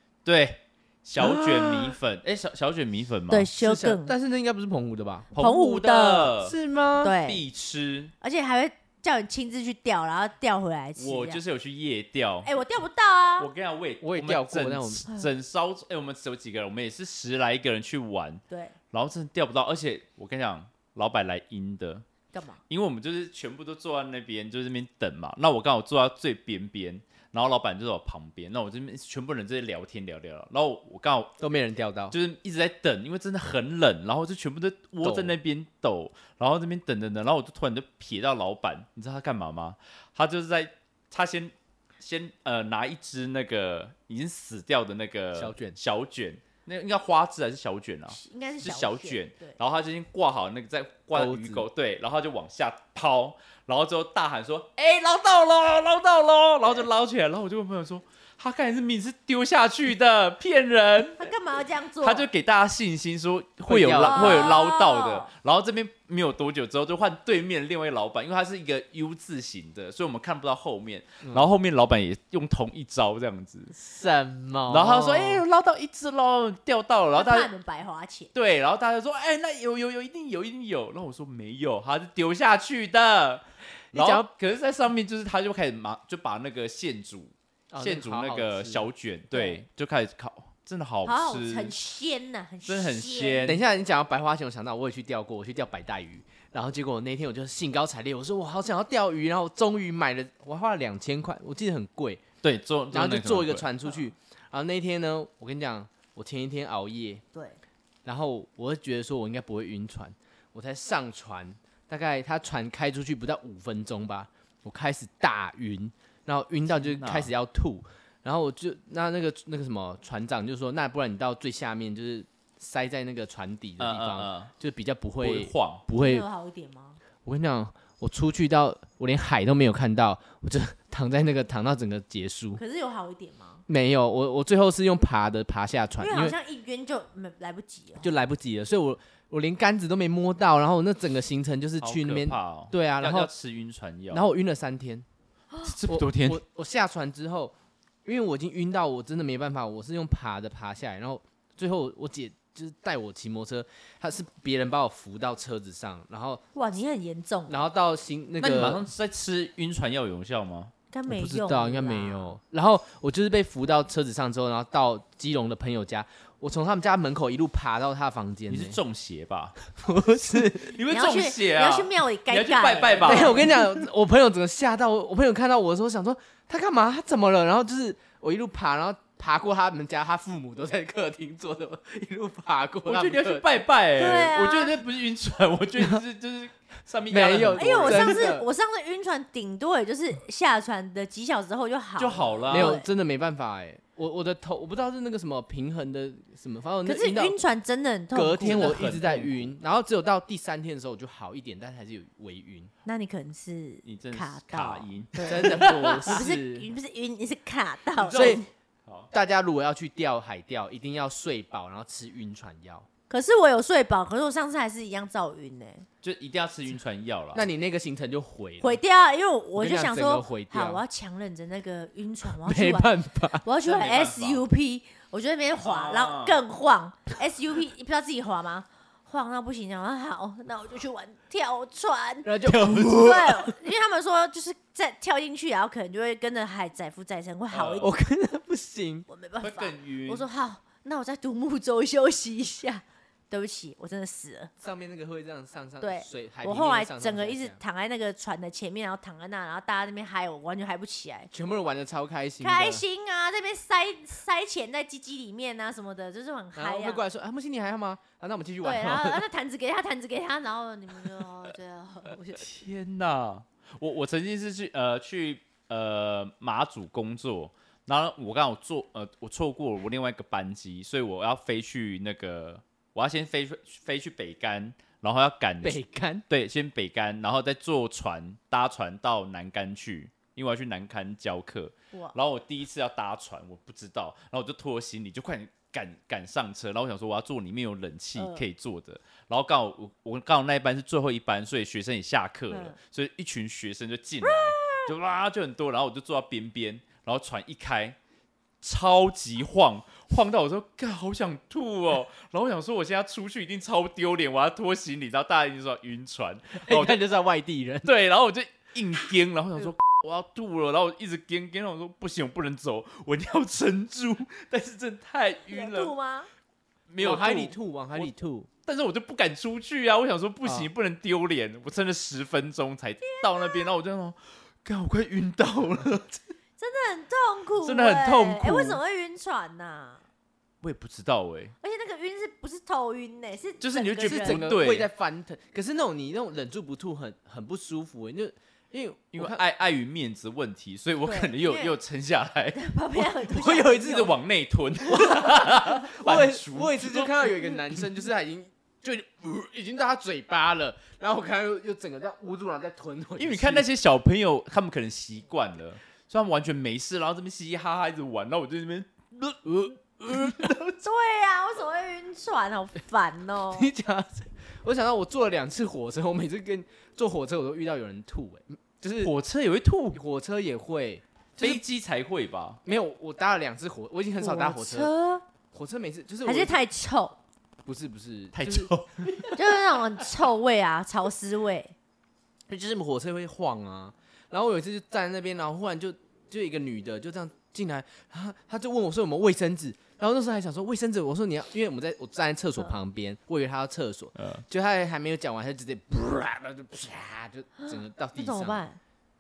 对，小卷米粉， 哎、小小卷米粉吗？对，是修想更，但是那应该不是澎湖的吧？澎湖湖的是吗？，对，必吃，而且还会叫你亲自去钓，然后钓回来吃这样。我就是有去夜钓。哎，我钓不到啊我，跟你讲，我也我也们钓过整但我整烧哎、我们只有几个人，我们也是十来个人去玩，对，然后真的钓不到，而且我跟你讲，老板来阴的，干嘛？因为我们就是全部都坐在那边，就是那边等嘛。那我刚好坐到最边边，然后老板就在我旁边，那我这边全部人在聊天聊聊，然后我刚好都没人钓到，就是一直在等，因为真的很冷，然后就全部都窝在那边抖，然后这边等等等，然后我就突然就瞥到老板，你知道他干嘛吗？他就是在他先先呃拿一只那个已经死掉的那个小卷小卷，那个应该花枝还是小卷啊？应该是是小小卷对，然后他就先挂好那个在挂在钩鱼子钩，对，然后他就往下抛，然后之后大喊说：“哎、捞到喽，捞到喽！”然后就捞起来，然后我就问朋友说：“他刚才是米是丢下去的，骗人。他干嘛要这样做？他就给大家信心说会有会掉捞的会有捞到的哦，然后这边没有多久之后就换对面另外一个老板，因为他是一个 U 字形的，所以我们看不到后面。然后后面老板也用同一招这样子，什么？然后他说：“哎、捞到一只喽，钓到了。”然后大他怕家你们白花钱，对，然后大家就说：“哎、那有有有，一定有，一定有。”然后我说：“没有，他是丢下去的。”你然讲后可是，在上面就是他就开始马就把那个现煮哦现煮那好好个吃小卷，对对，就开始烤，真的好好好吃，很鲜呐，很真的很鲜。鲜。等一下，你讲到白花钱，我想到我也去钓过，我去钓白带鱼，然后结果那天我就兴高采烈，我说我好想要钓鱼，然后我终于买了，我花了两千块，我记得很贵，对，做然后就做一个船。船出去。然后那天呢，我跟你讲，我前一天熬夜，对，然后我就觉得说我应该不会晕船，我才上船，大概他船开出去不到五分钟吧，我开始大晕，然后晕到就天哪开始要吐，然后我就那那个那个什么船长就说，那不然你到最下面就是塞在那个船底的嗯地嗯方，嗯，就比较不不会晃，不会会有。啊好一点吗？我跟你讲，我出去到我连海都没有看到，我就 躺在那个躺到整个结束。可是有好一点吗？没有，我我最后是用爬的爬下因船，为因好为像一晕就没来不及了。就来不及了，所以我我连杆子都没摸到，然后我那整个行程就是好去那可边怕，哦对啊，要然要后吃晕船药，然后我晕了三天， 这我么多天我我下船之后，因为我已经晕到我真的没办法，我是用爬的爬下来，然后最后我姐就是带我骑摩托车，她是别人把我扶到车子上，然后哇，你很严重，然后到新那那个你马上在吃晕船药有效吗？应该我没不知用啦，道，应该没有。然后我就是被扶到车子上之后，然后到基隆的朋友家，我从他们家门口一路爬到他房间欸你呢、是中邪吧？ 不是？ 你你会要中去，邪你啊要？去庙里你改要去拜拜吧对，我跟你讲， 我朋友整个吓到，我朋友看到我的时候想说他干嘛？他怎么了？然后就是我一路爬，然后爬过他们家，他父母都在客厅坐着，我一路爬过我他觉得们你要去客。拜拜对哎，啊我觉得那不是晕船，我觉得是就是上面压了没有很哎多呦，我人真上次的我上次晕船，顶多也就是下船的几小时后就好就好了啊 没有，对真的没办法哎、我我的头我不知道是那个什么平衡的什么，反正我那可是晕到晕船真的很痛苦。隔天我真的一很直在痛苦晕，然后只有到第三天的时候我就好一点，但还是有微晕。那你可能是你真的卡是到卡，音，真的 不你不是是你。不是晕，你是卡到。所以好大家如果要去钓海钓，一定要睡饱，然后吃晕船药。可是我有睡饱，可是我上次还是一样照晕呢、嗯就一定要吃晕船药了。那你那个行程就毁了，毁掉，啊因为我我跟就你讲想整个说，毁掉好，我要强忍着那个晕船，我要去没玩，办法，我要去真玩的没办法 SUP，我就在那边滑，啊然后更晃 SUP，你不知道自己滑吗？晃到不行，然后好，那我就去玩跳船。 然后就对，啊因为他们说就是在跳进去，然后可能就会跟着海载浮载沉会好一点。我跟他不行。我没办会法，更晕。我说好，那我在独木舟休息一下。对不起，我真的死了。上面那个会这样上上对水，海我平后面来上上整个下一直下躺在那个船的前面，然后躺在那，然后大家在那边嗨，我完全嗨不起来。全部人玩的超开心的，开心啊，这边塞塞钱在鸡鸡里面啊什么的，就是很然嗨后会啊。过来说啊，木星你还好吗？啊，那我们继续对，玩然哦。后啊那毯子给他，毯子给他，然后你们就哦对啊，我就天哪！我我曾经是去呃去呃马祖工作，然后我刚好坐呃我错过了我另外一个班机，所以我要飞去那个我要先飞去飞去北干，然后要赶 北干对先北干，然后再坐船搭船到南干去，因为我要去南干教课。哇，然后我第一次要搭船，我不知道，然后我就拖行李，就快点赶赶上车。然后我想说我要坐里面有冷气嗯可以坐的，然后刚好我我刚好那一班是最后一班，所以学生也下课了，嗯所以一群学生就进来，就哇就很多，然后我就坐到边边，然后船一开，超级晃。晃到我说，干好想吐哦！然后我想说，我现在出去一定超丢脸，我要拖行李，然后大家一定说晕船，然后一我就看就知道外地人。 对，然后我就硬颠，然后想说嗯 我要吐了，然后我一直颠颠，然后我说不行，我不能走，我一定要撑住。但是真的太晕有了吐，吗？没有往海里，吐，往海里我吐。但是我就不敢出去啊！我想说不行，啊不能丢脸，我撑了十分钟才到那边，然后我就说。干，我快晕到了， 很痛苦欸，真的很痛哎，苦为什么会晕船呐？我也不知道哎、而且那个晕是不是头晕呢？是就是你就整觉得人整个对胃在翻腾，可是那种你那种忍住不吐很很不舒服欸，就因为因为我看碍碍于面子问题，所以我对可能因又为又撑下来，旁边很多 我有一一次 直往内吞。反刍我有一我有一次就看到有一个男生，就是他已经就已经、呃已经到他嘴巴了，然后我看到又又整个这样捂住，然后再吞回去。！因为你看那些小朋友，他们可能习惯了，所以他们完全没事，然后这边嘻嘻哈哈一直玩，然后我就在那边，呃呃 对啊，为什么会晕船？好烦哦你讲到这，我想到我坐了两次火车，我每次跟坐火车我都遇到有人吐、欸，就是火车也会吐，火车也会，就是飞机才会吧？没有我搭了两次火，我已经 很少搭火车，车，火车每次就是我还是太臭，不是不是太，就是臭，就是那种很臭味啊，潮湿味。就是火车会晃啊。然后我有一次就站在那边，然后忽然就就一个女的就这样进来，然后她就问我说有没有卫生纸，然后那时候还想说卫生纸，我说你要，因为我们在我站在厕嗯所旁边，我以为她要厕所，嗯就她还没有讲完，她就直接啪，然后就啪就整个到那地怎么上，办？